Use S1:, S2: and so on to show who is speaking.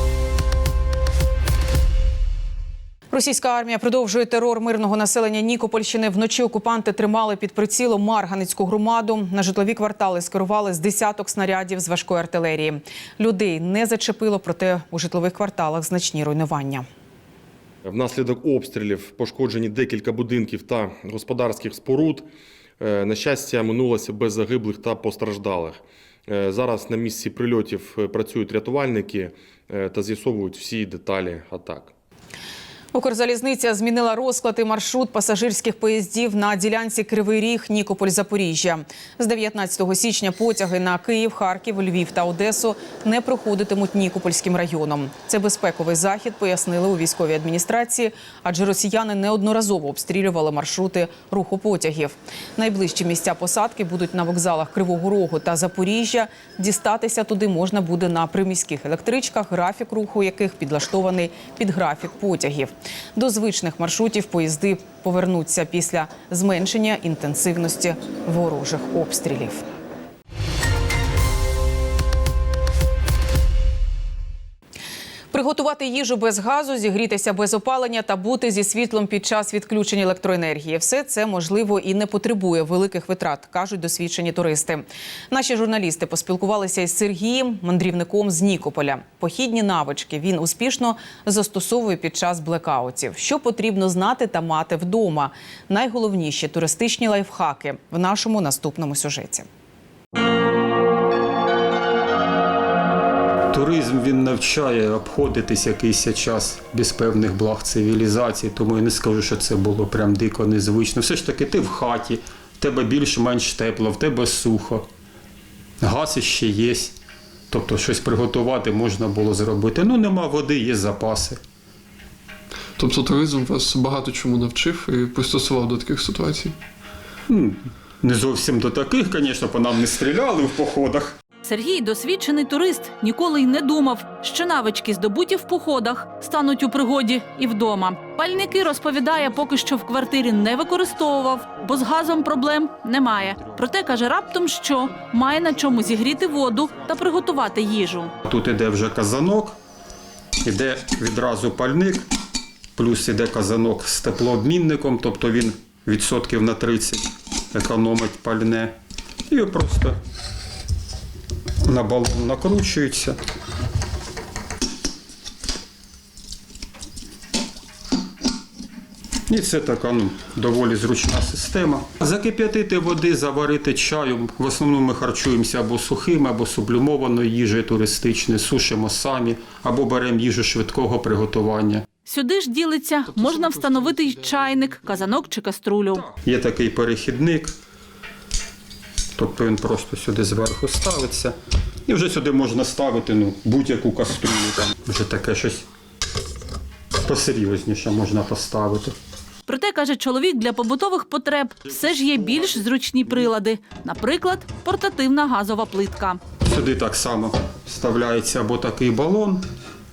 S1: Російська армія продовжує терор мирного населення Нікопольщини. Вночі окупанти тримали під прицілом Марганицьку громаду. На житлові квартали скерували з десяток снарядів з важкої артилерії. Людей не зачепило, проте у житлових кварталах значні руйнування.
S2: Внаслідок обстрілів пошкоджені декілька будинків та господарських споруд. Е, На щастя, минулося без загиблих та постраждалих. Е, Зараз на місці прильотів е, працюють рятувальники та з'ясовують всі деталі атак.
S1: Укрзалізниця змінила розклад і маршрут пасажирських поїздів на ділянці Кривий Ріг, Нікополь, Запоріжжя. З 19 січня потяги на Київ, Харків, Львів та Одесу не проходитимуть Нікопольським районом. Це безпековий захід, пояснили у військовій адміністрації, адже росіяни неодноразово обстрілювали маршрути руху потягів. Найближчі місця посадки будуть на вокзалах Кривого Рогу та Запоріжжя. Дістатися туди можна буде на приміських електричках, графік руху яких підлаштований під графік потягів. До звичних маршрутів поїзди повернуться після зменшення інтенсивності ворожих обстрілів. Приготувати їжу без газу, зігрітися без опалення та бути зі світлом під час відключення електроенергії. Все це можливо і не потребує великих витрат, кажуть досвідчені туристи. Наші журналісти поспілкувалися із Сергієм, мандрівником з Нікополя. Похідні навички він успішно застосовує під час блекаутів. Що потрібно знати та мати вдома? Найголовніші туристичні лайфхаки в нашому наступному сюжеті.
S3: Туризм він навчає обходитись якийсь час без певних благ цивілізації, тому я не скажу, що це було прям дико незвично. Все ж таки, ти в хаті, в тебе більш-менш тепло, в тебе сухо, газ іще є. Тобто щось приготувати можна було зробити. Ну, нема води, є запаси.
S4: Тобто туризм вас багато чому навчив і пристосував до таких ситуацій.
S3: Не зовсім до таких, звісно, по нам не стріляли в походах.
S5: Сергій досвідчений турист, ніколи й не думав, що навички, здобуті в походах, стануть у пригоді і вдома. Пальники розповідає, поки що в квартирі не використовував, бо з газом проблем немає. Проте каже раптом, що має на чому зігріти воду та приготувати їжу.
S3: Тут іде вже казанок, іде відразу пальник, плюс іде казанок з теплообмінником, тобто він відсотків на 30 економить пальне. І просто на балон накручується. І це така ну, доволі зручна система. Закип'ятити води, заварити чаю. В основному ми харчуємося або сухим, або сублімованою їжею туристичною, сушимо самі, або беремо їжу швидкого приготування.
S5: Сюди ж ділиться, можна встановити й чайник, казанок чи каструлю.
S3: Є такий перехідник, тобто він просто сюди зверху ставиться. І вже сюди можна ставити ну, будь-яку каструлю. Там. Вже таке щось посерйозніше можна поставити.
S5: Проте каже чоловік, для побутових потреб все ж є більш зручні прилади, наприклад, портативна газова плитка.
S3: Сюди так само вставляється або такий балон,